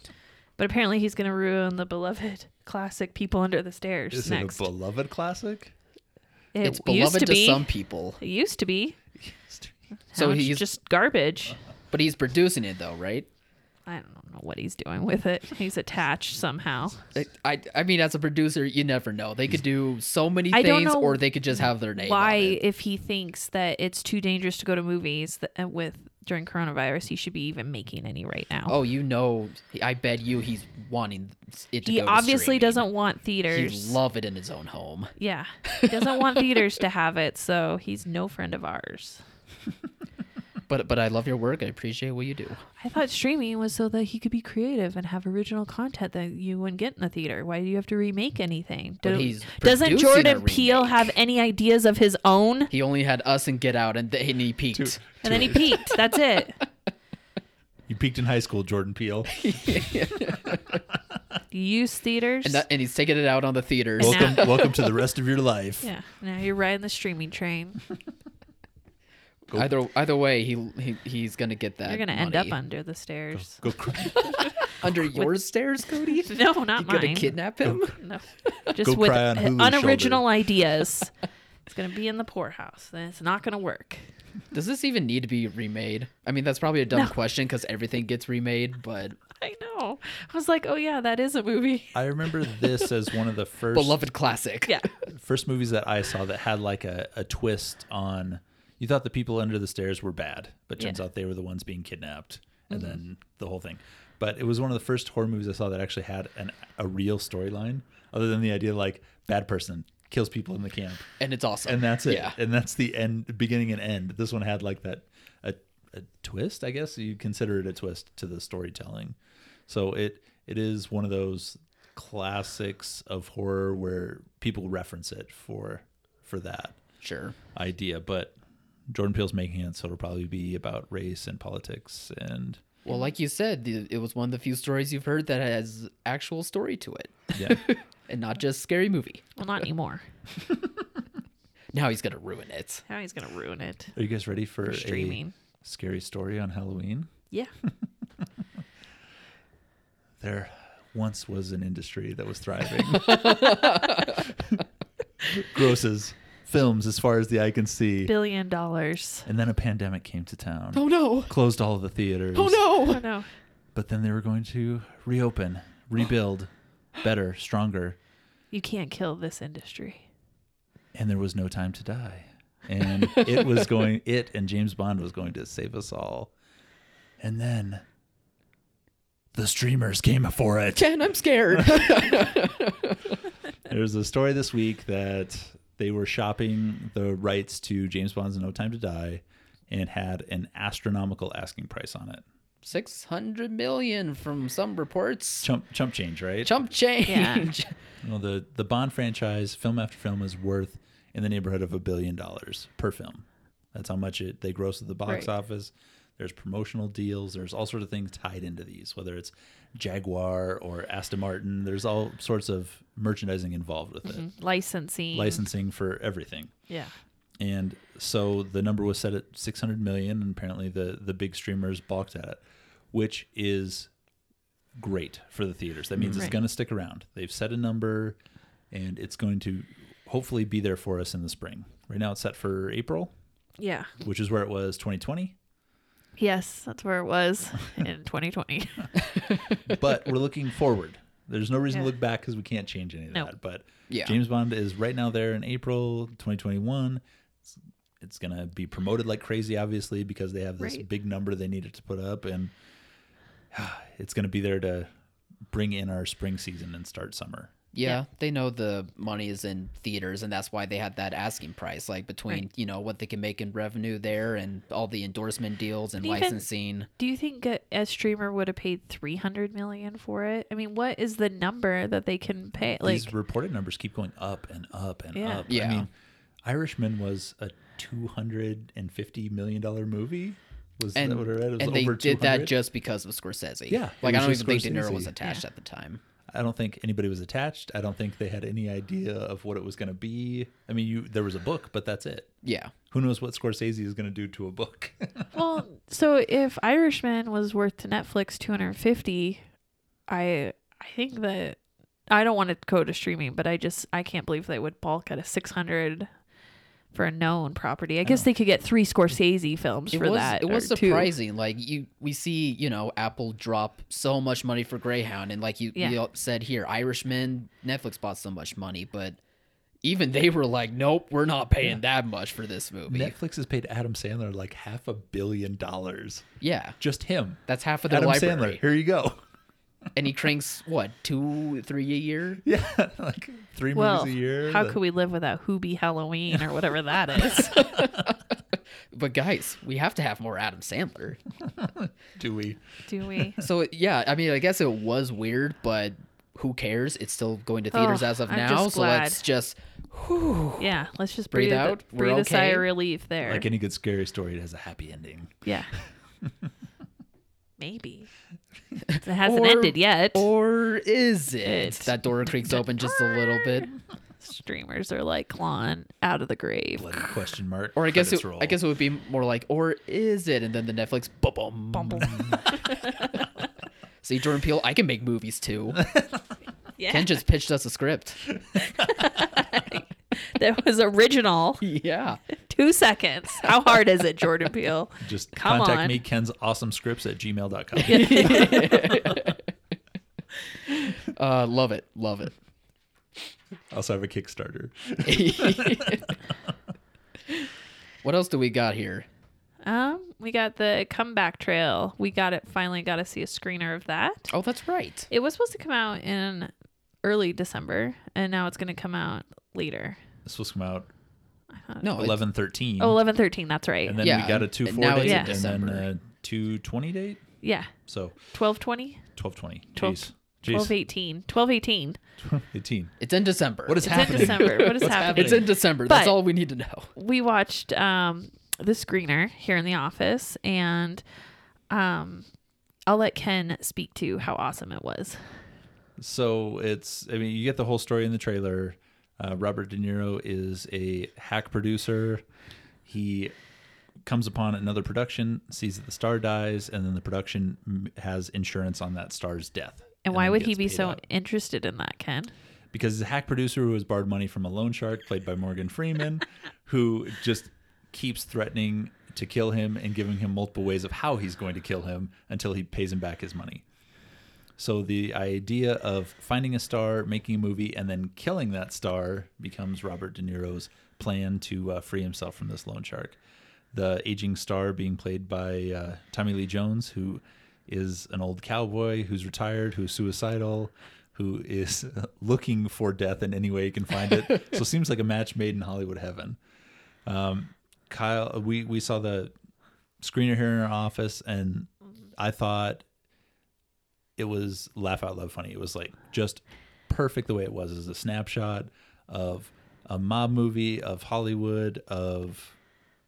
apparently he's going to ruin the beloved classic People Under the Stairs Is next. it a beloved classic? it It's used beloved to to, be. some people, it used to be. So So he's he's- just garbage. but he's producing it though, right? I don't know what he's doing with it. He's attached somehow. I, I, I mean, as a producer, you never know. They could do so many I don't things, know or they could just have their name. why on it. if he thinks that it's too dangerous to go to movies th- uh, with during coronavirus he should be even making any right now Oh, you know, I bet you he's wanting it to he go to obviously streaming. doesn't want He'd theaters love it in his own home. yeah he doesn't want theaters to have it so he's no friend of ours But but I love your work. I appreciate what you do. i thought streaming was so that he could be creative and have original content that you wouldn't get in the theater why do you have to remake anything But Do- he's doesn't producing a jordan peele remake. have any ideas of his own He only had us and Get Out, and, th- and he peaked. and then he peaked that's it You peaked in high school, Jordan Peele. use theaters And, that, and he's taking it out on the theaters. And welcome, now- welcome to the rest of your life. yeah now you're riding the streaming train Go, either either way, he, he he's gonna get that. You're gonna end up money. under the stairs. go, cry, under your stairs, Cody. No, not You gonna mine. kidnap him? No, just Go with cry on uh, Hulu's unoriginal ideas. It's gonna be in the poorhouse, and it's not gonna work. Does this even need to be remade? I mean, that's probably a dumb No. question because everything gets remade, but I know. I was like, oh yeah, that is a movie. I remember this as one of the first beloved classic. Yeah, first movies that I saw that had like a, a twist on you thought the people under the stairs were bad, but turns Yeah. Mm-hmm. out they were the ones being kidnapped and then the whole thing. But it was one of the first horror movies I saw that actually had an, a real storyline other than the idea like bad person kills people in the camp And it's awesome. and that's it. Yeah. And that's the end beginning and end. This one had like that a, a twist, I guess you consider it a twist to the storytelling. So it it is one of those classics of horror where people reference it for for that Sure. idea, but Jordan Peele's making it, so it'll probably be about race and politics and Well, like you said, the, it was one of the few stories you've heard that has actual story to it, yeah. and not just scary movie. well, not anymore. Now he's gonna ruin it. Now he's gonna ruin it. Are you guys ready for, streaming. a scary story on Halloween? Yeah, there once was an industry that was thriving. Grosses, films, as far as the eye can see. billion dollars. And then a pandemic came to town. Oh no! Closed all of the theaters. Oh Oh no! no, But then they were going to reopen, rebuild, better, stronger. you can't kill this industry. And there was no time to die. And it was going, it and James Bond was going to save us all. And then the streamers came for it. Ken, I'm scared. There was a story this week that they were shopping the rights to James Bond's No Time to Die and had an astronomical asking price on it. Six hundred million from some reports. Chump chump change, right? Chump change. You know, the the Bond franchise film after film is worth in the neighborhood of a billion dollars per film. That's how much it they gross at the box Right. office. There's promotional deals. There's all sorts of things tied into these, whether it's Jaguar or Aston Martin. There's all sorts of merchandising involved with it, Mm-hmm. Licensing. licensing for everything. Yeah. and so the number was set at 600 million and apparently the the big streamers balked at it which is great for the theaters that means it's Right. going to stick around they've set a number and it's going to hopefully be there for us in the spring right now it's set for april Yeah. which is where it was 2020 Yes, that's where it was in 2020. but we're looking forward There's no reason Yeah. to look back because we can't change any of No. that. But Yeah. James Bond is right now there in April 2021. It's, it's gonna be promoted like crazy, obviously, because they have this Right. big number they needed to put up, and it's gonna be there to bring in our spring season and start summer. Yeah, they know the money is in theaters, and that's why they had that asking price, like between Right. you know what they can make in revenue there, and all the endorsement deals and And even- licensing. Do you think a, a streamer would have paid 300 million for it? I mean, what is the number that they can pay? Like, These reported numbers keep going up and up and Yeah. up. Yeah. I mean, Irishman was a 250 million dollar movie. Was And, that what I read? It was and they over did that 200? just because of Scorsese. Yeah, it like I don't was even just think De Niro was Scorsese. attached Yeah. at the time. I don't think anybody was attached. I don't think they had any idea of what it was going to be. I mean, you there was a book, but that's it. Yeah, Who knows what Scorsese is going to do to a book? well, so if Irishman was worth to Netflix 250, I I think that I don't want to go to streaming, but I just I can't believe they would bulk at a 600 for a known property. I guess they could get three Scorsese films Oh. it for was that. it was or two. surprising. Like you, we see you know Apple drop so much money for Greyhound, and like you, Yeah. you said here, Irishman, Netflix bought so much money, but even they were like, nope, we're not paying that much for this movie. Netflix has paid Adam Sandler like half a billion dollars. yeah, Just him. that's half of their Adam library. Sandler. Here you go. and he cranks what two three a year Yeah, like three Well, movies a year. how that- could we live without Hoobie Halloween or whatever that is? but guys we have to have more adam sandler do we? Do we? so yeah i mean i guess it was weird but who cares it's still going to theaters Oh, as of I'm now just so let's glad. just whew, Yeah, let's just breathe, Breathe a- out, we're breathe a sigh of okay. relief there. Like any good scary story, it has a happy ending. yeah. Maybe. It hasn't Or- ended yet. or is it? It. that door creaks open just a little bit Streamers are like clawing out of the grave. Bloody question mark. or i guess it, credits roll. i guess it would be more like or is it and then the netflix boom Bum, boom bum. see jordan peele i can make movies too yeah, ken just pitched us a script that was original. yeah Two seconds. How hard is it, Jordan Peele? just Come contact on. me, Ken's awesome scripts at gmail.com. uh love it love it also have a Kickstarter. what else do we got here? Um, we got the comeback trail. We got it. Finally, got to see a screener of that. Oh, that's right. It was supposed to come out in early December, and now it's going to come out later. This was come out No, it, eleven thirteen. Oh, 11, 13. That's right. Mm-hmm. and then Yeah, we got a and two four now date it's in and then December. a two twenty date. yeah, So 12, 20, twelve twenty. Twelve- Jeez. 12, Jeez. 18, 12, 18. Eighteen. it's in December. What is It's in happening? December. What is What's happening? It's in December. that's But- all we need to know. we watched um the screener here in the office and um I'll let Ken speak to how awesome it was. So it's I mean you get the whole story in the trailer. Uh, Robert De Niro is a hack producer. He comes upon another production, sees that the star dies, and then the production m- has insurance on that star's death. And why then would he gets be paid so out. interested in that, Ken? because he's a hack producer who has borrowed money from a loan shark played by Morgan Freeman, who just keeps threatening to kill him and giving him multiple ways of how he's going to kill him until he pays him back his money. So the idea of finding a star, making a movie, and then killing that star becomes Robert De Niro's plan to uh, free himself from this loan shark. The aging star being played by uh, Tommy Lee Jones, who is an old cowboy who's retired, who's suicidal, who is looking for death in any way he can find it. so it seems like a match made in Hollywood heaven. Um, Kyle, we we saw the screener here in our office, and I thought it was laugh out loud funny. It was like just perfect the way it was. It was a snapshot of a mob movie of Hollywood of